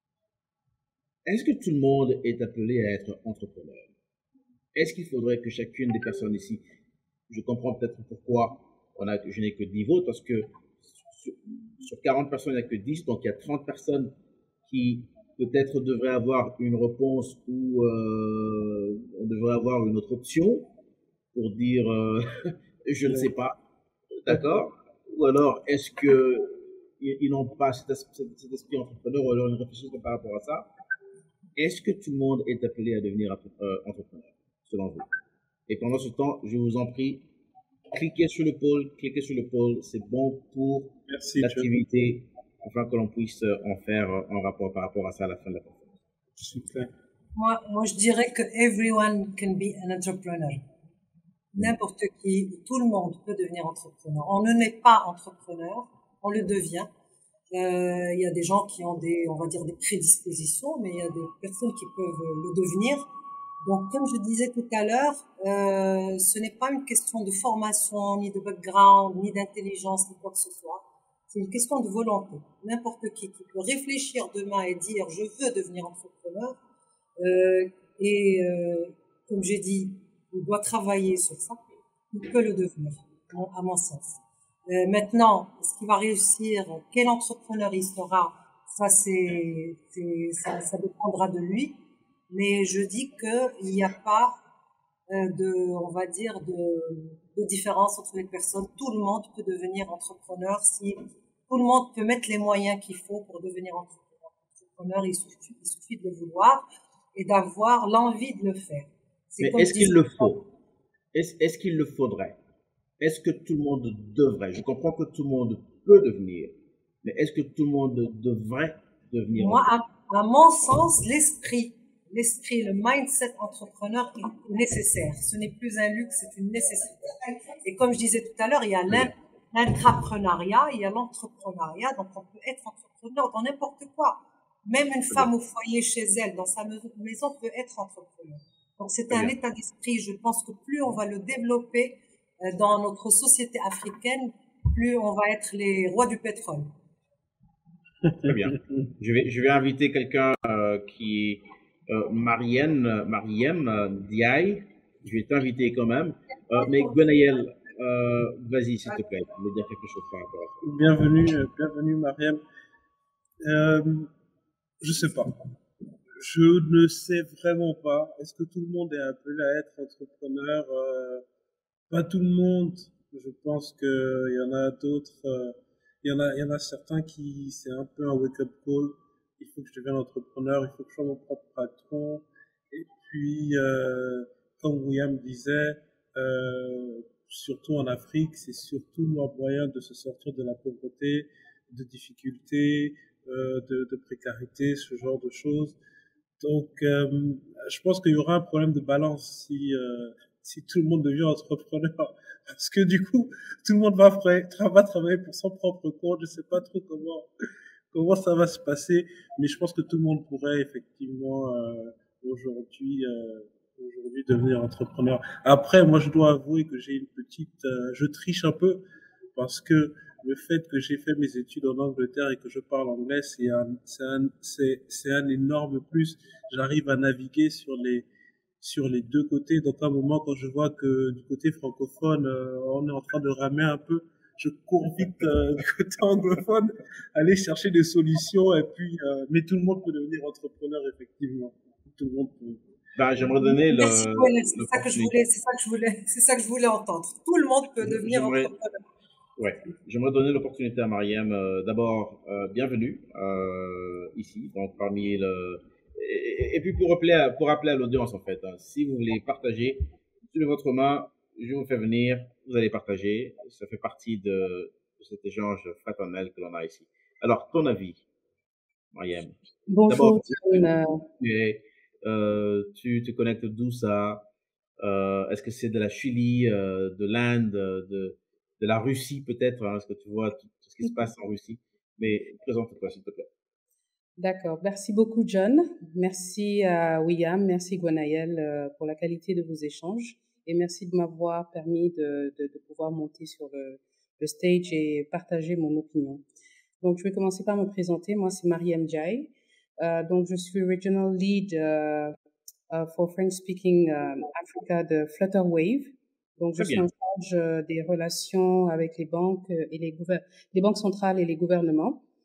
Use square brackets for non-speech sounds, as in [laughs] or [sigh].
est-ce que tout le monde est appelé à être entrepreneur? Est-ce qu'il faudrait que chacune des personnes ici, je comprends peut-être pourquoi on a, je n'ai que 10 votes, parce que sur, 40 personnes, il n'y a que 10, donc il y a 30 personnes qui peut-être devraient avoir une réponse ou euh, on devrait avoir une autre option pour dire euh, [laughs] je ne sais pas, d'accord? Ou alors est-ce que ils, n'ont pas cet, esprit entrepreneur ou alors ils réfléchissent par rapport à ça? Est-ce que tout le monde est appelé à devenir euh, entrepreneur, selon vous? Et pendant ce temps, je vous en prie, cliquez sur le pôle, cliquez sur le pôle, c'est bon pour l'activité, afin que l'on puisse euh, en faire euh, un rapport par rapport à ça à la fin de la conférence. Super. Moi, moi, je dirais que everyone can be an entrepreneur. N'importe qui, tout le monde peut devenir entrepreneur. On ne naît pas entrepreneur, on le devient. Euh, il y a des gens qui ont des, on va dire, des prédispositions, mais il y a des personnes qui peuvent le devenir. Donc, comme je disais tout à l'heure, euh, ce n'est pas une question de formation, ni de background, ni d'intelligence, ni quoi que ce soit. C'est une question de volonté. N'importe qui qui peut réfléchir demain et dire je veux devenir entrepreneur, euh, et euh, comme j'ai dit, il doit travailler sur ça, il peut le devenir, à mon sens. Euh, maintenant, ce qui va réussir, quel entrepreneur il sera, ça c'est, ça, ça, dépendra de lui. Mais je dis qu'il n'y a pas euh, de, on va dire, de, de, différence entre les personnes. Tout le monde peut devenir entrepreneur si tout le monde peut mettre les moyens qu'il faut pour devenir entrepreneur. entrepreneur il, suffit, il suffit de le vouloir et d'avoir l'envie de le faire. Mais est-ce qu'il le faut? Est-ce est qu'il le faudrait? Est-ce que tout le monde devrait Je comprends que tout le monde peut devenir, mais est-ce que tout le monde devrait devenir Moi, à, mon sens, l'esprit, l'esprit, le mindset entrepreneur est nécessaire. Ce n'est plus un luxe, c'est une nécessité. Et comme je disais tout à l'heure, il y a l'intrapreneuriat, il y a l'entrepreneuriat, donc on peut être entrepreneur dans n'importe quoi. Même une femme au foyer chez elle, dans sa maison, peut être entrepreneur. Donc c'est un état d'esprit. Je pense que plus on va le développer, dans notre société africaine, plus on va être les rois du pétrole. Très bien. Je vais, je vais inviter quelqu'un euh, qui euh, Marianne, Mariem euh, Diaye. Je vais t'inviter quand même. Euh, mais Gwenaël, euh, vas-y s'il te plaît, me dire quelque chose par rapport à ça. Bienvenue, bienvenue Mariem. je sais pas. Je ne sais vraiment pas. Est-ce que tout le monde est appelé à être entrepreneur pas tout le monde. Je pense qu'il y en a d'autres. Euh, il y en a, il y en a certains qui, c'est un peu un wake-up call. Il faut que je devienne entrepreneur, il faut que je sois mon propre patron. Et puis, euh, comme William disait, euh, surtout en Afrique, c'est surtout le moyen de se sortir de la pauvreté, de difficultés, euh, de, de, précarité, ce genre de choses. Donc, euh, je pense qu'il y aura un problème de balance si euh, si tout le monde devient entrepreneur. [laughs] Parce que du coup, tout le monde va, va travailler pour son propre compte. Je sais pas trop comment, comment ça va se passer. Mais je pense que tout le monde pourrait effectivement, euh, aujourd'hui, euh, aujourd'hui devenir entrepreneur. Après, moi, je dois avouer que j'ai une petite, euh, je triche un peu parce que le fait que j'ai fait mes études en Angleterre et que je parle anglais, c'est un, un, un énorme plus. J'arrive à naviguer sur les, sur les deux côtés. Donc à un moment, quand je vois que du côté francophone, on est en train de ramer un peu, je cours vite [laughs] du côté anglophone, aller chercher des solutions. Et puis, mais tout le monde peut devenir entrepreneur effectivement. Tout le monde peut. Ben, j'aimerais donner le. C'est ça que je voulais, c'est ça que je voulais, [laughs] c'est ça que je voulais entendre. Tout le monde peut devenir entrepreneur. Ouais, j'aimerais donner l'opportunité à Mariam. Euh, D'abord, euh, bienvenue euh, ici, donc parmi le. Et, puis pour rappeler, pour rappeler à l'audience en fait, hein, si vous voulez partager, suivez votre main, je vous fais venir, vous allez partager. Ça fait partie de, de cet échange fraternel que l'on a ici. Alors, ton avis, Mariam? Bonjour. Euh, tu te connectes d'où ça? Euh, Est-ce que c'est de la Chili, euh, de l'Inde, de, de la Russie peut-être hein, Est-ce que tu vois tout, ce qui se passe en Russie? Mais présente-toi s'il te plaît. D'accord. Merci beaucoup, John. Merci à William. Merci, Gwanaël, pour la qualité de vos échanges. Et merci de m'avoir permis de, de, de, pouvoir monter sur le, le, stage et partager mon opinion. Donc, je vais commencer par me présenter. Moi, c'est Mariam Jai. Euh, donc, je suis Regional Lead euh, euh, for French Speaking Africa de Flutter Wave. Donc, je suis en charge des relations avec les banques et les, les banques centrales et les gouvernements